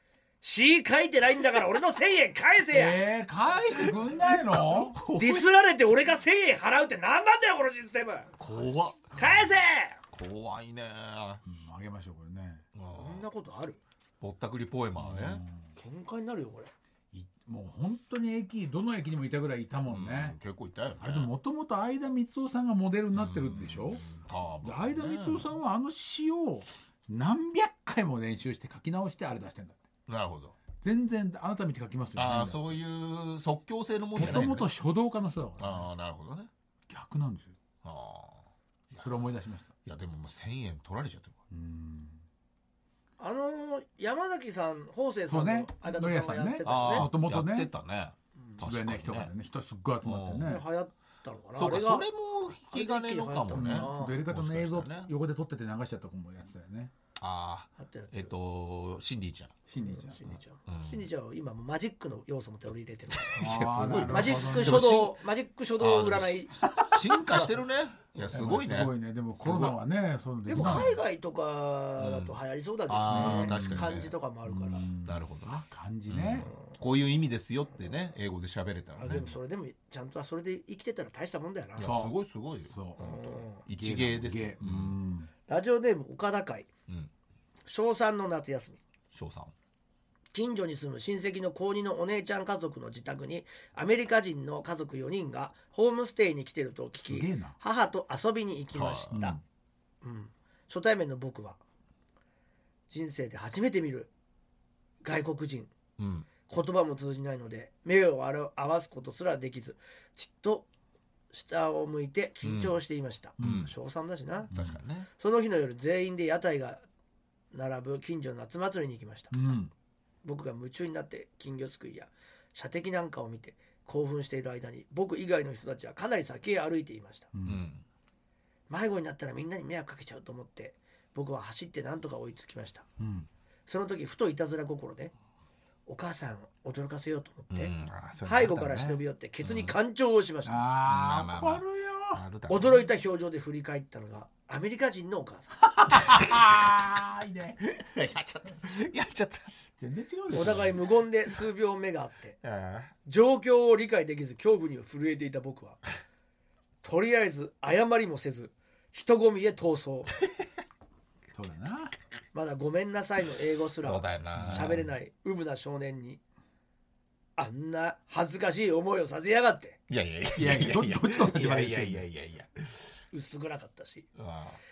詩書いてないんだから俺の1000円返せや、えー、返してくんないのディスられて俺が1000円払うって何なんだよこのシステム怖っ返せ怖いねうんあげましょうこれねうこんんなことあるぼったくりポエマーね喧嘩になるよこれいもう本当に駅どの駅にもいたぐらいいたもんねうん、結構いたよねあれでももともと相田光雄さんがモデルになってるでしょ、多分でね相田光雄さんはあの詩を何百回も練習して書き直してあれ出してんだってなるほど全然あなた見て書きますよああそういう即興性のもんじもゃなといんもだと書道家の人だから、ああなるほどね逆なんですよああそれを思い出しましたいやでももう1000円取られちゃってるうんあのー山崎さん方正さんそのうね相方さんがやってたあよもともとねやってたね渋谷ね人がね人すっごい集まってねねね流行ったのかなそうかあれそがれも引き金のかもねうねんやり方の映も像しかしたらね横で撮ってて流しちゃった子もやってたよねあああったよえっとシンディちゃんシンディちゃんしんにちゃんうんしんにちゃんは今もうマジックの要素も取り入れてるあーすごいなるほどねマジック書書道道マジック書道占い進化してるねいやすごいね すごいねでもコロナはねそういうのできもない海外とかだと流行りそうだけどうねんあー確かにね漢字とかもあるからなるほどねあ感じね、こういう意味ですよってね英語で喋れたらあねでもそれでもちゃんとそれで生きてたら大したもんだよないやそうすごいすごいよそう一芸ですよ芸うんラジオネーム岡田会うん小3の夏休み翔さん近所に住む親戚の高2のお姉ちゃん家族の自宅にアメリカ人の家族4人がホームステイに来てると聞すげえきな母と遊びに行きました、はうん初対面の僕は人生で初めて見る外国人うん言葉も通じないので目を合わすことすらできずじっと下を向いて緊張していました、ん小3だしな、確かにねその日の夜全員で屋台が並ぶ近所の夏祭りに行きましたうん僕が夢中になって金魚すくいや射的なんかを見て興奮している間に僕以外の人たちはかなり先へ歩いていましたうん迷子になったらみんなに迷惑かけちゃうと思って僕は走ってなんとか追いつきましたうんその時ふといたずら心でお母さんを驚かせようと思って、うんあーそういうのあ背る後だから忍びね寄ってケツに感情をしました、あまあまああまあわかるよあるだろうね驚いた表情で振り返ったのがア メリカ人のお母さんあーいいねやっちゃったやっちゃった全然違うでしょお互い無言で数秒目があってあ状況を理解できず恐怖に震えていた僕は とりあえず謝りもせず人混みへ逃走そうだなまだ「ごめんなさい」の英語すあそうらだよな喋れないウブな少年にあんな恥ずかしい思いをさせやがっていやいやいいやいやどどっちの立場でい言やってんのいやいやいや薄暗かったし